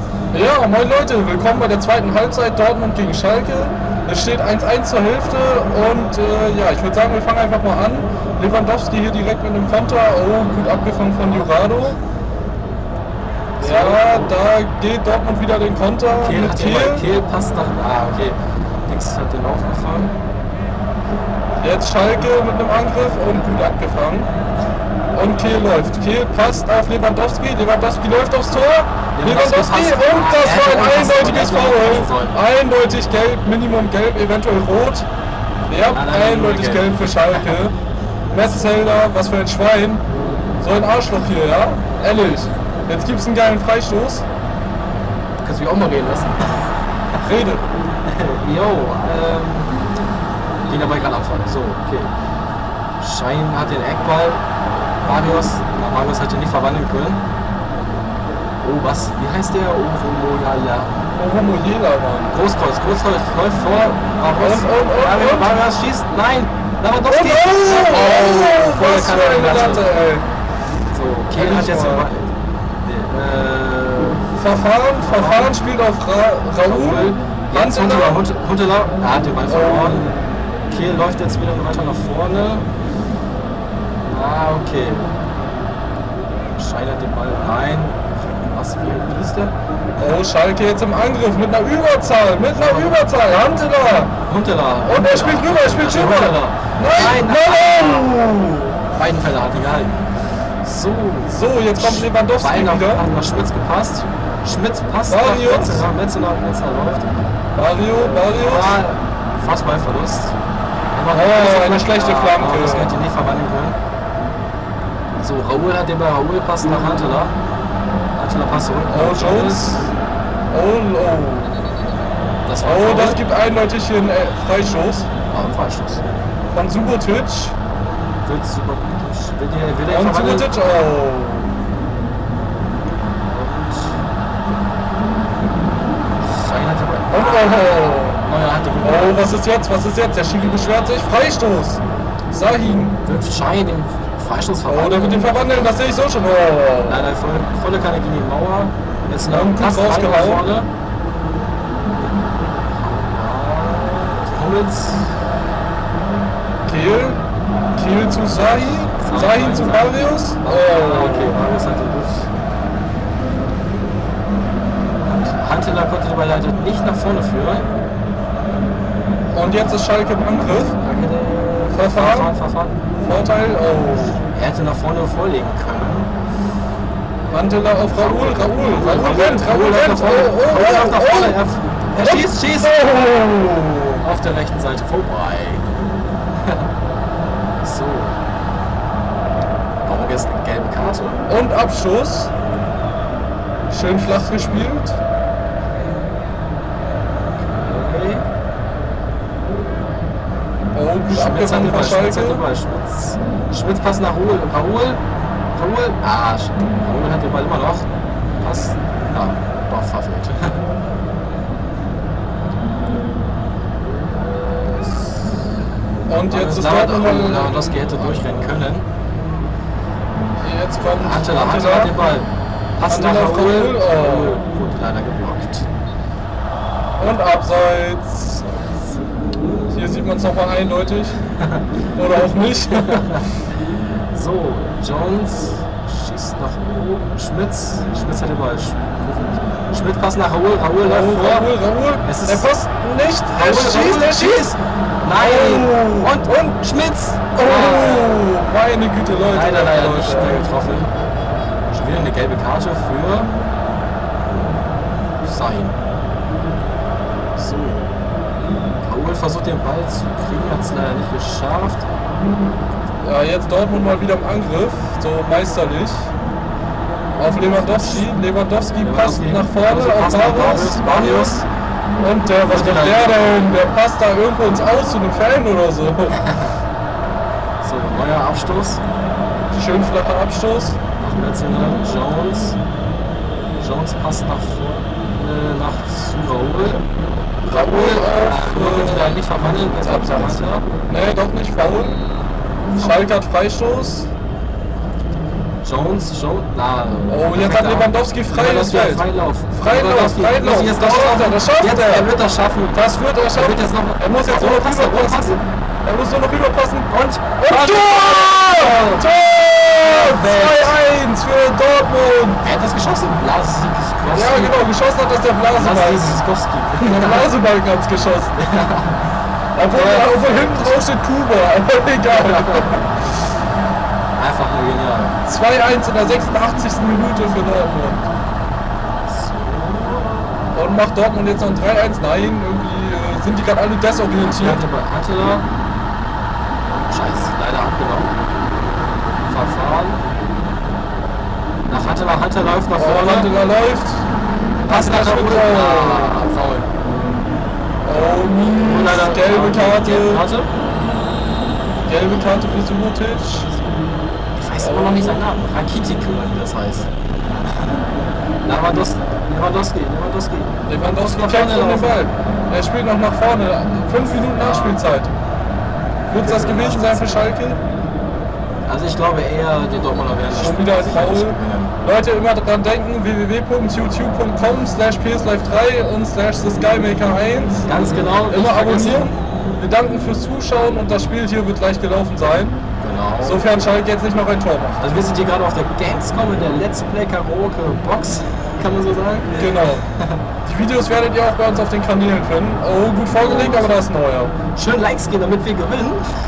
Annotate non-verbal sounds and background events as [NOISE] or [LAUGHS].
Ja, moin Leute, willkommen bei der zweiten Halbzeit Dortmund gegen Schalke. Es steht 1-1 zur Hälfte und äh, ja, ich würde sagen, wir fangen einfach mal an. Lewandowski hier direkt mit einem Konter. Oh, gut abgefangen von Jurado. Ja, da geht Dortmund wieder den Konter Kehl mit Kehl. Kehl passt nach. Ah, okay. Dings hat den aufgefangen. Jetzt Schalke mit einem Angriff und gut abgefangen. Und Kehl läuft. Kehl passt auf Lewandowski. Lewandowski läuft aufs Tor. Lewandowski und das war ein eindeutiges Foul. Eindeutig gelb, Minimum gelb, eventuell rot. Ja, Nein, nein, nur eindeutig gelb. gelb für Schalke. Metzelder, was für ein Schwein. So ein Arschloch hier, ja? Ehrlich. Jetzt gibt's einen geilen Freistoß. Kannst du mich auch mal reden lassen? Rede. [LAUGHS] Jo, ähm. Den dabei gerade abfangen. So, okay. Schein hat den Eckball. Marius. Na, Marius hat ihn nicht verwandeln können. Oh, was? Wie heißt der? Ovo Moyala. Oromo Jela, Mann. Großkreuz, Großkreuz läuft vor. Marius, Und, und, und, Marius? Marius schießt. Nein! Lewandowski! oh, oh, volle was für Kanone eine Latte. So, Kehl hat jetzt den. Ball. Äh, Verfahren, Verfahren spielt auf Ra Raoul. Jetzt Huntelaar. Huntelaar, Hunt- Huntelaar, er hat den Ball verloren. Kehl läuft jetzt wieder weiter nach vorne. Ah, okay. Schein hat den Ball rein. Was, wie ist der? Oh, Schalke jetzt im Angriff mit einer Überzahl, mit einer Überzahl. Huntelaar. Huntelaar. Und er spielt rüber, er spielt rüber. Nein, Nein, nein. Beiden Fälle hat er gehalten. So. So, jetzt kommt Lewandowski Ball nach, wieder. hat nach Schmitz gepasst. Schmitz passt Mario. Metzeler, Metzeler läuft. Mario, Mario. Ah, fast Ballverlust. Aber Oh, eine schlechte Flanke. Das hätte ihn nicht verwandeln können. So, Raoul hat den Ball. Raoul passt nach Huntelaar. Huntelaar passt zurück. Oh, Jones. Oh, oh. Das Oh, das gibt eindeutig einen äh, Freistoß war ein Freistoß. von Subotic. Wird gut. Will der, Und? Subotic, oh. Schein hat den Ball. Und oh. Neuer hat den Oh, was ist jetzt? Was ist jetzt? Der Schiri beschwert sich. Freistoß. Sahin. Wird Schein den Freistoß Oh, verwandeln? wird den verwandeln, das sehe ich so schon. Oh. Nein, nein, volle, volle Kanne gegen die Mauer. Jetzt Ja, ein Pass rausgehauen. Hummels. Kehl. Kehl zu Sahi. Sahin zu Marius. Oh, Oh, okay, Marius hat den Bus. Huntelaar konnte Ball leider nicht nach vorne führen. Und jetzt ist Schalke im Angriff. Verfahren. Verfahren. Vorteil. Oh. Er hätte nach vorne vorlegen können. Mantela auf Raoul. Raoul. Raoul rennt. Raoul rennt. nach vorne. Oh, oh, Raoul nach vorne. oh, Er, schießt, schießt. oh. Auf der rechten Seite vorbei. [LAUGHS] so. Warum jetzt eine gelbe Karte? Und Abstoß. Schön flach gespielt. Okay. Gut Schmitz hat abgefangen den von Ball, Schmitz hat Schalke. Schmitz, Schmitz passt nach Raoul. Raoul. Raoul. Ah, Raoul hat den Ball immer noch. Pass. Ja, doch, verfehlt. Und jetzt ist Dortmund. Lewandowski hätte durchrennen können. Jetzt kommt Huntelaar, Huntelaar hat den Ball. Pass nach Raoul. Oh. Wurde leider geblockt. Und abseits. Hier sieht man es nochmal eindeutig. Oder auch nicht. [LAUGHS] So, Jones schießt nach oben. Schmitz. Schmitz hat den Ball. Sch- Schmidt passt nach Raoul. Raoul läuft Raoul, vor. Raoul, Raoul. Es ist- Er passt nicht. Er Raoul, schießt, er schießt. Nein! Oh. Und, und Schmitz! Oh, meine Güte, Leute. Leider, leider Leute. nicht mehr getroffen. Schon wieder eine gelbe Karte für Sahin. So. Raoul versucht den Ball zu kriegen, hat es leider nicht geschafft. Ja, jetzt Dortmund mal wieder im Angriff. So meisterlich. Auf Lewandowski. Lewandowski passt Lewandowski. nach vorne Also auf passt Marius. Marius. Und der, was macht der denn? Der passt da irgendwo ins Aus zu einem Fan oder so. [LAUGHS] So, neuer Abstoß. Schön flacher Abstoß. Nach Metzinger. Jones. Jones passt nach vorne, nach zu Raoul. Nur konnte da nicht verwandeln, jetzt Abseits. Ja. Nee, doch nicht faul. Schalke hat Freistoß. Jones, Jones, na. Oh, jetzt hat Lewandowski freies Lewandowski. Freilauf. Freilauf, Freilauf. Ich jetzt Das schafft er, das schafft er. er wird das schaffen. Das wird er Er schaffen. wird jetzt noch. Er muss jetzt oh, nur noch Er muss nur noch rüberpassen. Und, Und Tor! Tor! 2-1 für Dortmund. Er hat das geschossen. Lars. Ja, genau, geschossen hat das der Lars Blasebalken. Sikowski. Der Blasebalken hat es geschossen. [LAUGHS] Obwohl, Ja. obwohl hinten drauf steht Kuba, aber egal. Einfach nur genial. 2-1 in der 86. Minute für Dortmund. Und macht Dortmund jetzt noch ein 3-1? Nein, irgendwie äh, sind die gerade alle desorientiert. Hatte bei Attila. Scheiße, leider abgenommen. Verfahren. Nach Attila, Hunter läuft nach Oh, vorne. Landela läuft. Pass nach Schmidt. vorne. Ah, faul. Oh, Und mies. Gelbe Karte. Gelbe Karte. Gelbe Karte für Subotic. Ich weiß immer noch nicht seinen Namen. Rakitic wie das heißt. Lewandowski. Lewandowski. Lewandowski. Lewandowski kämpft um den. Ball. Er spielt noch nach vorne. Fünf Minuten Nachspielzeit. Wird das gewesen sein für Schalke? Also ich glaube eher, die Dortmunder werden das Schon wieder sicherlich Foul. Leute, immer dran denken, www.youtube.com slash pslife3 und slash theskymaker1. Ganz genau. Immer abonnieren. Wir danken fürs Zuschauen und das Spiel hier wird gleich gelaufen sein. Genau. Sofern Schalke jetzt nicht noch ein Tor macht. Also wir sind hier gerade auf der Gamescom in der Let's Play Karaoke Box, kann man so sagen. Genau. Die Videos werdet ihr auch bei uns auf den Kanälen finden. Oh, gut vorgelegt, aber da ist neuer. Schön Likes geben, damit wir gewinnen.